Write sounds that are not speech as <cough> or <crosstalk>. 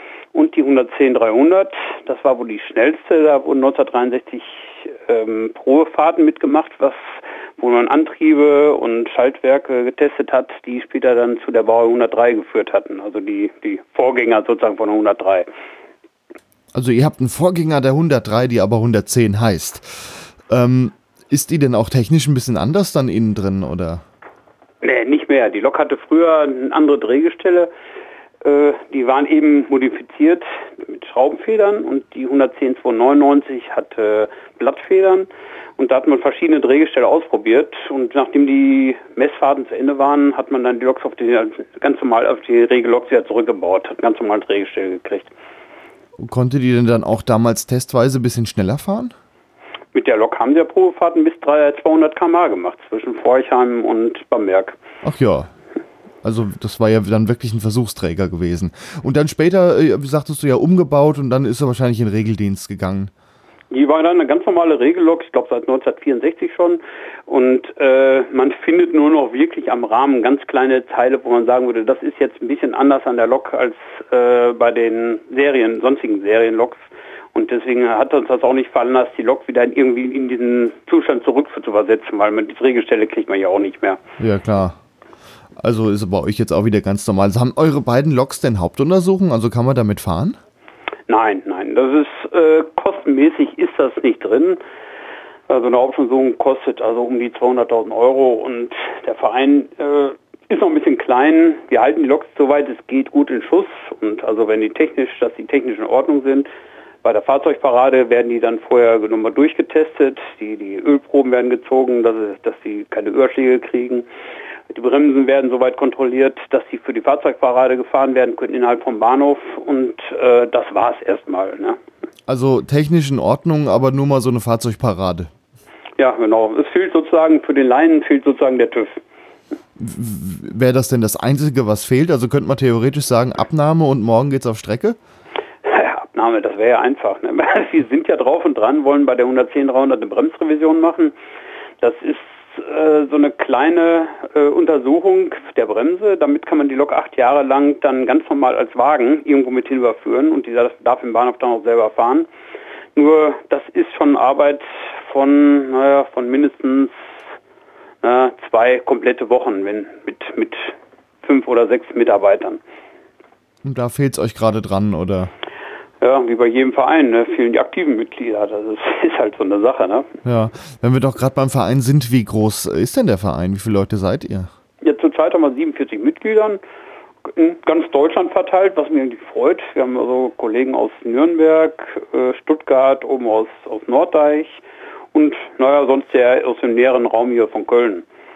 und die 110-300, das war wohl die schnellste, da wurden 1963 ähm, Probefahrten mitgemacht, was wo man Antriebe und Schaltwerke getestet hat, die später dann zu der Bauer 103 geführt hatten, also die, die Vorgänger sozusagen von 103. Also ihr habt einen Vorgänger der 103, die aber 110 heißt. Ähm, ist die denn auch technisch ein bisschen anders dann innen drin, oder? Nee, nicht mehr. Die Lok hatte früher eine andere Drehgestelle. Äh, die waren eben modifiziert mit Schraubenfedern und die 110-299 hatte Blattfedern. Und da hat man verschiedene Drehgestelle ausprobiert. Und nachdem die Messfahrten zu Ende waren, hat man dann die Loks auf die, ganz normal auf die Regelloks wieder zurückgebaut, hat ganz normal Drehgestelle gekriegt. Konnte die denn dann auch damals testweise ein bisschen schneller fahren? Mit der Lok haben wir Probefahrten bis 200 km/h gemacht, zwischen Forchheim und Bamberg. Ach ja. Also das war ja dann wirklich ein Versuchsträger gewesen. Und dann später, äh, sagtest du ja, umgebaut und dann ist er wahrscheinlich in Regeldienst gegangen. Die war dann eine ganz normale Regellok, ich glaube seit 1964 schon. Und äh, man findet nur noch wirklich am Rahmen ganz kleine Teile, wo man sagen würde, das ist jetzt ein bisschen anders an der Lok als äh, bei den Serien, sonstigen Serienloks. Und deswegen hat uns das auch nicht fallen lassen, die Lok wieder irgendwie in diesen Zustand zurück zu versetzen, weil man die Drehgestelle kriegt man ja auch nicht mehr. Ja, klar. Also ist bei euch jetzt auch wieder ganz normal. Also haben eure beiden Loks denn Hauptuntersuchungen? Also kann man damit fahren? Nein, nein, das ist äh, kostenmäßig ist das nicht drin. Also eine Hauptuntersuchung kostet also um die 200.000 Euro und der Verein äh, ist noch ein bisschen klein. Wir halten die Loks soweit es geht gut in Schuss und also wenn die technisch, dass die technisch in Ordnung sind. Bei der Fahrzeugparade werden die dann vorher nochmal durchgetestet. Die, die Ölproben werden gezogen, dass, es, dass sie keine Überschläge kriegen. Die Bremsen werden soweit kontrolliert, dass sie für die Fahrzeugparade gefahren werden können innerhalb vom Bahnhof und äh, das war es erstmal. Ne? Also technisch in Ordnung, aber nur mal so eine Fahrzeugparade. Ja, genau. Es fehlt sozusagen, für den Laien fehlt sozusagen der TÜV. Wäre das denn das Einzige, was fehlt? Also könnte man theoretisch sagen, Abnahme und morgen geht's auf Strecke? Abnahme, das wäre ja einfach. Ne? <laughs> Wir sind ja drauf und dran, wollen bei der 110-300 eine Bremsrevision machen. Das ist äh, so eine kleine äh, Untersuchung der Bremse. Damit kann man die Lok acht Jahre lang dann ganz normal als Wagen irgendwo mit hin überführen und die darf im Bahnhof dann auch selber fahren. Nur das ist schon Arbeit von, naja, von mindestens na, zwei komplette Wochen wenn, mit, mit fünf oder sechs Mitarbeitern. Und da fehlt es euch gerade dran, oder? Ja, wie bei jedem Verein, ne, fehlen die aktiven Mitglieder. Das ist, <laughs> ist halt so eine Sache, ne? Ja, wenn wir doch gerade beim Verein sind, wie groß ist denn der Verein? Wie viele Leute seid ihr? Ja, zurzeit haben wir 47 Mitglieder in ganz Deutschland verteilt, was mich irgendwie freut. Wir haben also Kollegen aus Nürnberg, äh, Stuttgart, oben aus, aus Norddeich und naja, sonst der aus dem näheren Raum hier von Köln.